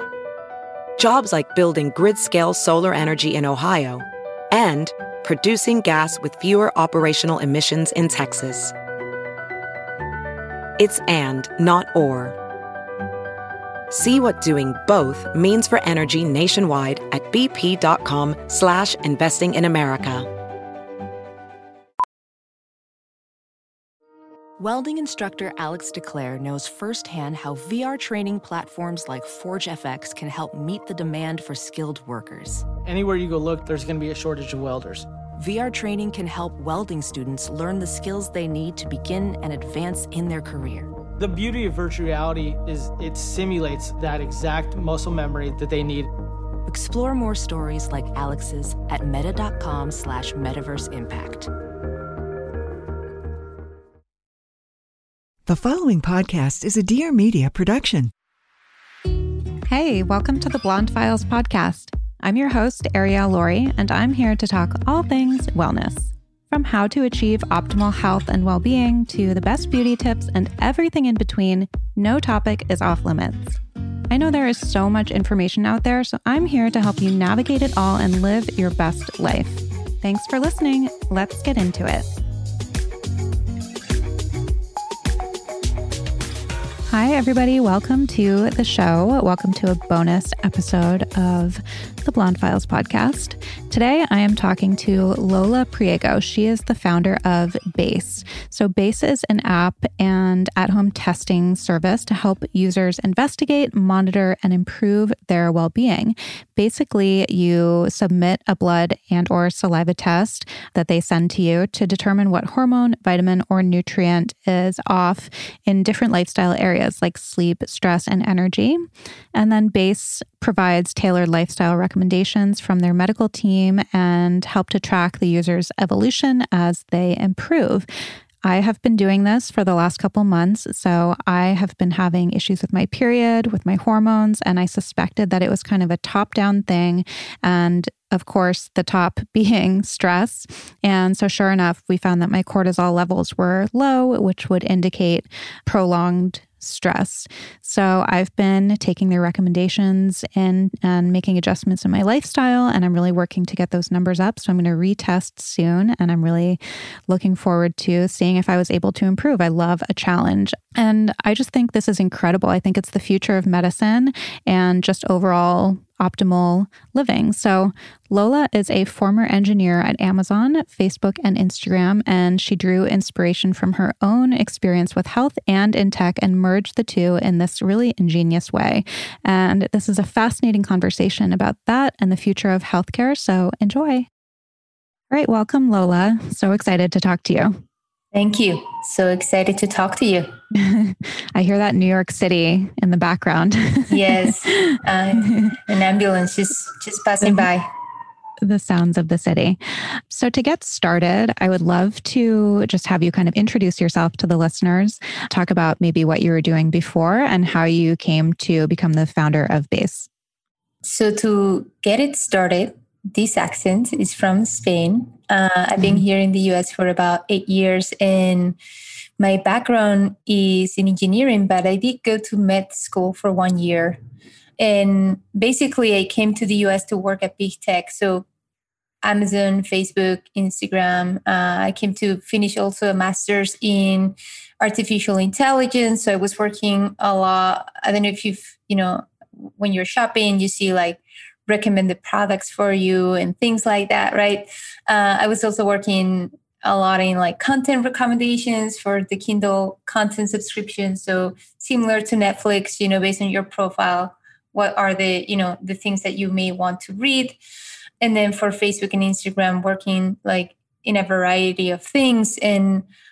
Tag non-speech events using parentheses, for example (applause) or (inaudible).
Jobs like building grid scale solar energy in Ohio and producing gas with fewer operational emissions in Texas. It's and, not or. See what doing both means for energy nationwide at bp.com slash investing in America. Welding instructor Alex DeClaire knows firsthand how VR training platforms like ForgeFX can help meet the demand for skilled workers. Anywhere you go look, there's going to be a shortage of welders. VR training can help welding students learn the skills they need to begin and advance in their career. The beauty of virtual reality is it simulates that exact muscle memory that they need. Explore more stories like Alex's at meta.com slash metaverse impact. The following podcast is a Dear Media production. Hey, welcome to the Blonde Files podcast. I'm your host, Ariel Laurie, and I'm here to talk all things wellness. From how to achieve optimal health and well being to the best beauty tips and everything in between, no topic is off limits. I know there is so much information out there, so I'm here to help you navigate it all and live your best life. Thanks for listening. Let's get into it. Hi, everybody. Welcome to the show. Welcome to a bonus episode of the Blonde Files podcast. Today, I am talking to Lola Priego. She is the founder of Base. So, Base is an app and at home testing service to help users investigate, monitor, and improve their well being. Basically, you submit a blood and or saliva test that they send to you to determine what hormone, vitamin, or nutrient is off in different lifestyle areas like sleep, stress, and energy. And then Base provides tailored lifestyle recommendations from their medical team and help to track the user's evolution as they improve. I have been doing this for the last couple months. So I have been having issues with my period, with my hormones, and I suspected that it was kind of a top down thing. And of course, the top (laughs) being stress. And so, sure enough, we found that my cortisol levels were low, which would indicate prolonged stress. So I've been taking their recommendations and, and making adjustments in my lifestyle, and I'm really working to get those numbers up. So I'm going to retest soon, and I'm really looking forward to seeing if I was able to improve. I love a challenge. And I just think this is incredible. I think it's the future of medicine and just overall optimal living. So, Lola is a former engineer at Amazon, Facebook, and Instagram, and she drew inspiration from her own experience with health and in tech and merged the two in this really ingenious way. And this is a fascinating conversation about that and the future of healthcare. So, enjoy. All right, welcome, Lola. So excited to talk to you. Thank you. So excited to talk to you. (laughs) I hear that New York City in the background. (laughs) yes, uh, an ambulance just just passing by. The sounds of the city. So, to get started, I would love to just have you kind of introduce yourself to the listeners, talk about maybe what you were doing before and how you came to become the founder of Base. So, to get it started, this accent is from Spain. Uh, I've been mm-hmm. here in the US for about eight years, and my background is in engineering, but I did go to med school for one year. And basically, I came to the US to work at big tech. So, Amazon, Facebook, Instagram. Uh, I came to finish also a master's in artificial intelligence. So, I was working a lot. I don't know if you've, you know, when you're shopping, you see like recommended products for you and things like that, right? Uh, I was also working a lot in like content recommendations for the Kindle content subscription. So similar to Netflix, you know, based on your profile, what are the, you know, the things that you may want to read. And then for Facebook and Instagram, working like in a variety of things. And